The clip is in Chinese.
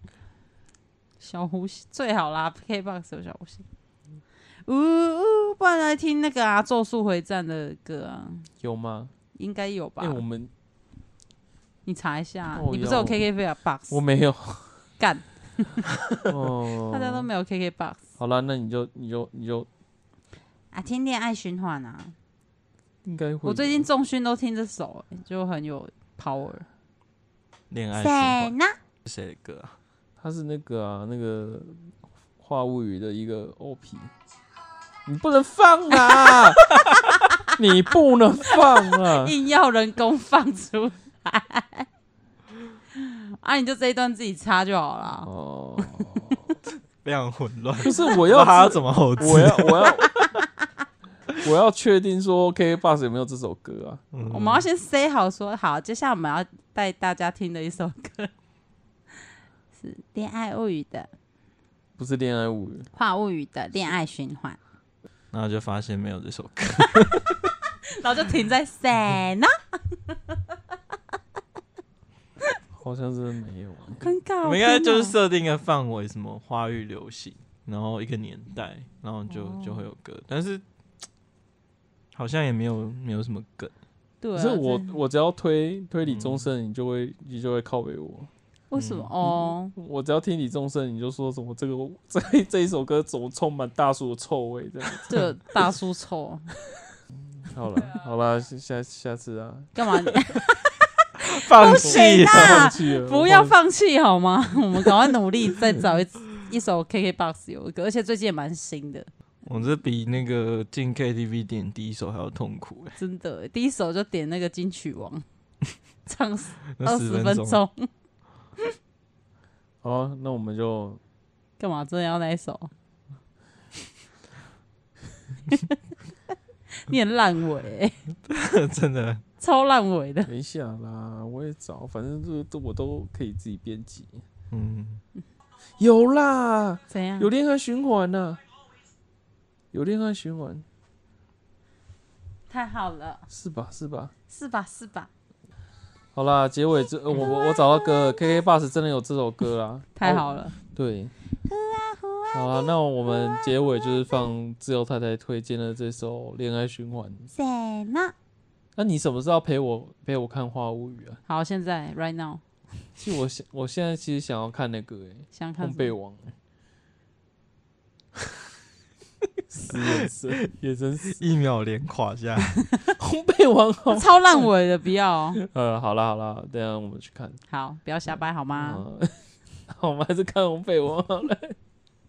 小呼吸最好啦，KBox 有小呼吸。呜、呜，不然来听那个啊，《咒术回战》的歌啊，有吗？应该有吧哎、？我们你查一下啊、哦你不是有有 KK Box？我 没有。干，哦，大家都没有 KK Box 好啦，那你就你就你就啊，听恋爱循环啊。应该会。我最近重训都听这首、就很有 power。恋爱循谁环呢？是谁的歌啊？他是那个啊，那个《话物语》的一个 OP，你不能 放啊！你不能放啊！硬要人工放出来。 啊，你就这一段自己插就好了。哦，非常混 乱，不是我不知要道他要知怎么吼字。我要我要 我要确定说 K Bus 有没有这首歌啊？我们要嗯先 say 好说好，接下来我们要带大家听的一首歌 是《恋爱物语》的不是恋爱物语， 《话物语》的恋爱循环，然后就发现没有这首歌，然后就停 在谁呢？好像真的没有、啊。尴尬，我们应该就天是哪设定一个范围，什么花语流行，然后一个年代，然后就哦就会有歌，但是好像也没有没有什么梗。对可啊，是我真的我只要推推李宗盛，你就会你就会靠背我。为什么嗯哦？我只要听李宗盛，你就说什么这个 这这一首歌怎么充满大叔的臭味这样。这大叔臭 好啊了，好了，下下下次啊，干嘛？放谁呢弃了，放弃了， 不要放弃好吗？我们赶快努力再找一一首 KKBOX 有一个，而且最近也蛮新的。我这比那个进 KTV 点第一首还要痛苦哎、真的，第一首就点那个金曲王，唱那二十十分分钟钟，好啊，那我们就干嘛？真的要那一首？ 你很烂尾欸、 真的超烂尾的。等一下啦，我也找，反正这这我都可以自己编辑。嗯，有啦，怎样有？恋爱循环呐、有恋爱循环太好了，是吧？是吧？是吧？是吧？好啦，结尾这呃我我我找到歌了，KK Bus 真的有这首歌啦， 哦太好了，对。好啦，那我们结尾就是放自由太太推荐的这首《恋爱循环》。谁呢？那你什么时候要陪我陪我看《花无语》啊？好，现在 right now 其实我现我现在其实想要看那个诶、想看烘什么焙 王、欸，死眼神，眼神死。一秒脸垮下来。 烘焙王好，超烂尾的，不要哦呃，好啦好啦，等一下我们去看。好，不要瞎掰好吗？嗯， 我们还是看烘焙王好了。